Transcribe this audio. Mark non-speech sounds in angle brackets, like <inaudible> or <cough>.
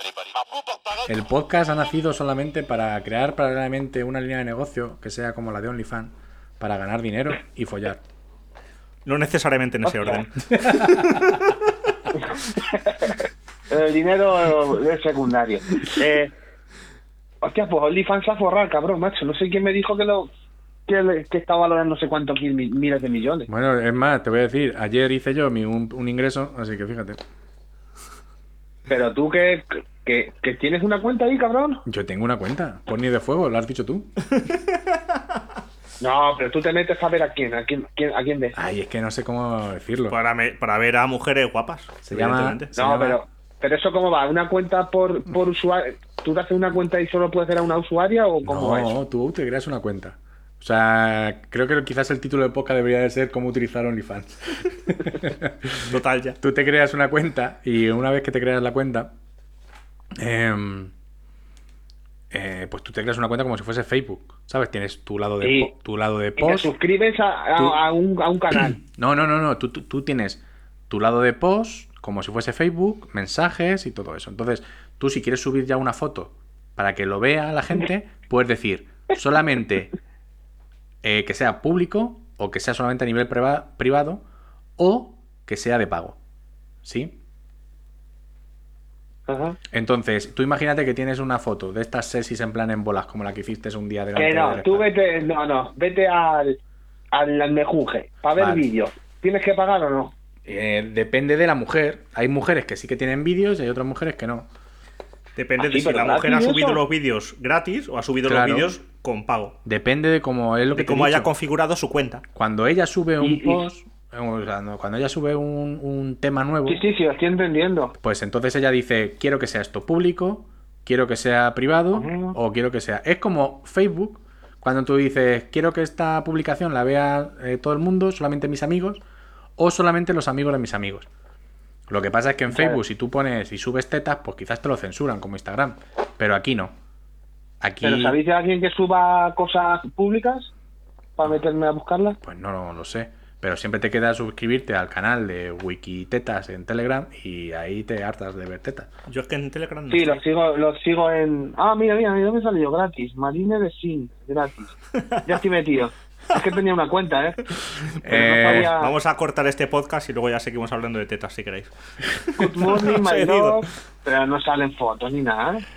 El podcast ha nacido solamente para crear paralelamente una línea de negocio que sea como la de OnlyFans, para ganar dinero y follar. No necesariamente en ese orden. El dinero es secundario. Eh, hostia, pues OnlyFans se ha forrado, cabrón, macho. No sé quién me dijo que lo que, le- que está valorando no sé cuántos mil, mil- miles de millones. Bueno, es más, te voy a decir, ayer hice yo mi- un, un ingreso, así que fíjate. Pero tú que, que, que tienes una cuenta ahí, cabrón. Yo tengo una cuenta, por ni de fuego, lo has dicho tú. No, pero tú te metes a ver a quién, a quién, quién- a quién ves. Ay, es que no sé cómo decirlo. Pues, Para, me- para ver a mujeres guapas. Se llama- evidentemente. se No, llama- pero, pero eso cómo va, una cuenta por, por usuario. ¿Tú te haces una cuenta y solo puedes ver a una usuaria o cómo es? No, tú te creas una cuenta. O sea, creo que quizás el título de podcast debería de ser cómo utilizar OnlyFans. Total ya. Tú te creas una cuenta y una vez que te creas la cuenta, em, eh, pues tú te creas una cuenta como si fuese Facebook, ¿sabes? Tienes tu lado de, Sí. po- tu lado de Y te post. suscribes a, a- Tú- a un, a un canal. <clears throat> No, no, no, no. Tú, tú- tú tienes tu lado de post, como si fuese Facebook, mensajes y todo eso. Entonces, tú si quieres subir ya una foto para que lo vea la gente, puedes decir solamente eh, que sea público o que sea solamente a nivel priva- privado o que sea de pago. ¿Sí? Ajá. Entonces, tú imagínate que tienes una foto de estas sesis en plan en bolas, como la que hiciste un día delante Que del no, tú espejo. vete, no, no, vete al, al almejunje para ver Vale. vídeos. ¿Tienes que pagar o no? Eh, depende de la mujer. Hay mujeres que sí que tienen vídeos y hay otras mujeres que no. Depende Ah, de sí, si pero la mujer ha gratis subido eso. los vídeos gratis o ha subido Claro. los vídeos con pago. Depende de cómo es lo que De te he cómo haya dicho. configurado su cuenta. Cuando ella sube un Y- y- post, eh, o sea, no, cuando ella sube un, un tema nuevo, Sí, sí, sí, lo estoy entendiendo. pues entonces ella dice, quiero que sea esto público, quiero que sea privado Ah. o quiero que sea... Es como Facebook, cuando tú dices, quiero que esta publicación la vea eh, todo el mundo, solamente mis amigos o solamente los amigos de mis amigos. Lo que pasa es que en Claro. Facebook, si tú pones y subes tetas, pues quizás te lo censuran como Instagram, pero aquí no. Aquí... ¿Pero sabéis de alguien que suba cosas públicas para meterme a buscarlas? Pues no, no lo sé. Pero siempre te queda suscribirte al canal de Wikitetas en Telegram y ahí te hartas de ver tetas. Yo es que en Telegram no Sí, estoy. los sigo, los sigo en... Ah, mira, mira, mira, me salió gratis. Marine de Sin, gratis. Ya estoy metido. Es que tenía una cuenta, ¿eh? Eh, Pero no sabía... Vamos a cortar este podcast y luego ya seguimos hablando de tetas si queréis. <laughs> Good morning, my Sí, love. digo. Pero no salen fotos ni nada, ¿eh?